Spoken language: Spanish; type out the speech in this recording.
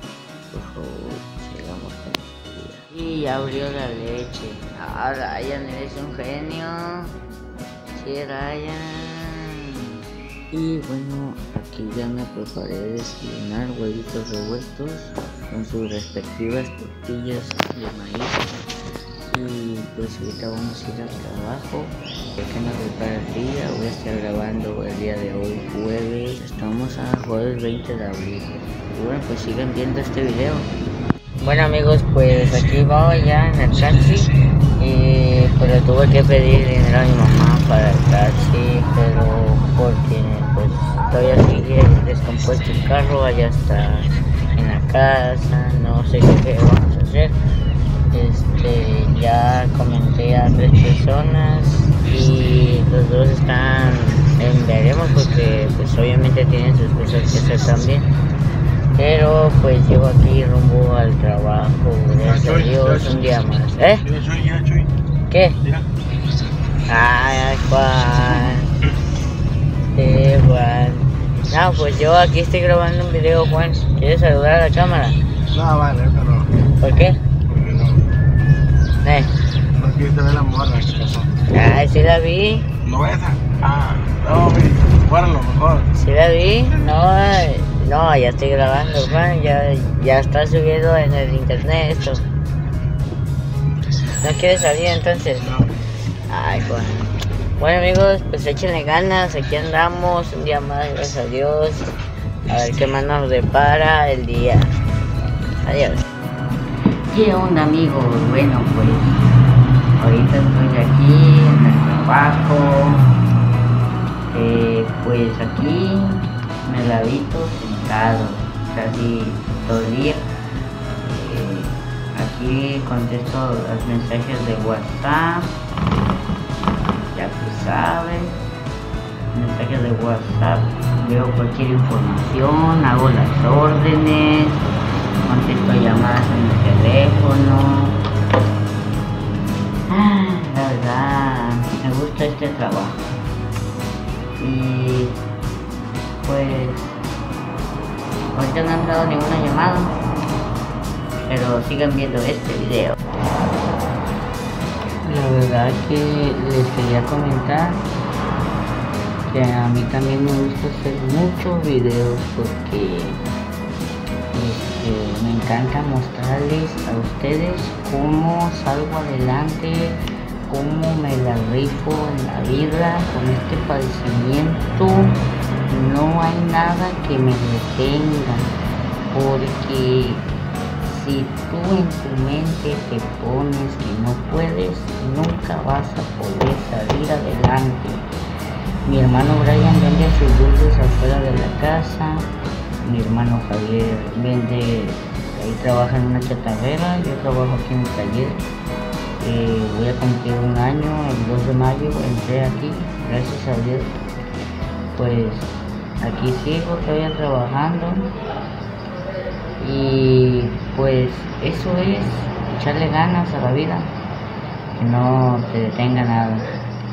Y abrió la leche. Ah, Ryan, eres un genio. Sí, Ryan. Y bueno, aquí ya me preparé de desayunar huevitos revueltos con sus respectivas tortillas de maíz. Y pues ahorita vamos a ir al trabajo. Ya que nos prepara el día, voy a estar grabando el día de hoy, jueves. Estamos a jueves 20 de abril. Y bueno, pues sigan viendo este video. Bueno amigos, pues aquí voy ya en el taxi y pues le tuve que pedir dinero a mi mamá para el taxi, pero porque pues todavía sigue descompuesto el carro, allá está en la casa, no sé qué vamos a hacer. Este, ya comenté a tres personas y los dos están en veremos porque pues obviamente tienen sus cosas que hacer también. Pero pues llevo aquí rumbo un día más. ¿Eh? ¿Qué? Ay, Juan. Sí, Juan. No, pues yo aquí estoy grabando un video, Juan. ¿Quieres saludar a la cámara? No, vale, pero ¿Por qué? porque no, Eh. no quise ver la morra. Ay, sí la vi. No esa. Ah, no, fuera lo mejor. Sí la vi. No, no, ya estoy grabando, Juan. Ya, ya está subido en el internet esto. ¿No quieres salir entonces? No, Ay, Juan. Bueno amigos, pues échenle ganas, aquí andamos, un día más, gracias a Dios. A ver qué más nos depara el día. Adiós. ¿Qué onda amigos? Bueno pues, ahorita estoy aquí en el trabajo. Eh, pues aquí me la visto sentado, casi todo el día. Aquí contesto los mensajes de WhatsApp ya tú sabes, mensajes de WhatsApp, veo cualquier información, hago las órdenes, contesto llamadas en el teléfono. Ah, la verdad, me gusta este trabajo. Y pues, ahorita no han dado ninguna llamada, pero sigan viendo este video. La verdad que les quería comentar que a mí también me gusta hacer muchos videos porque este, me encanta mostrarles a ustedes cómo salgo adelante, cómo me la rifo en la vida con este padecimiento. No hay nada que me detenga porque si tú en tu mente te pones que no puedes, nunca vas a poder salir adelante. Mi hermano Brian vende sus dulces afuera de la casa. Mi hermano Javier vende, ahí trabaja en una chatarrera. Yo trabajo aquí en el taller. Eh, voy a cumplir un año, el 2 de mayo entré aquí, gracias a Dios. Pues aquí sigo todavía trabajando y pues eso es echarle ganas a la vida, que no te detenga nada.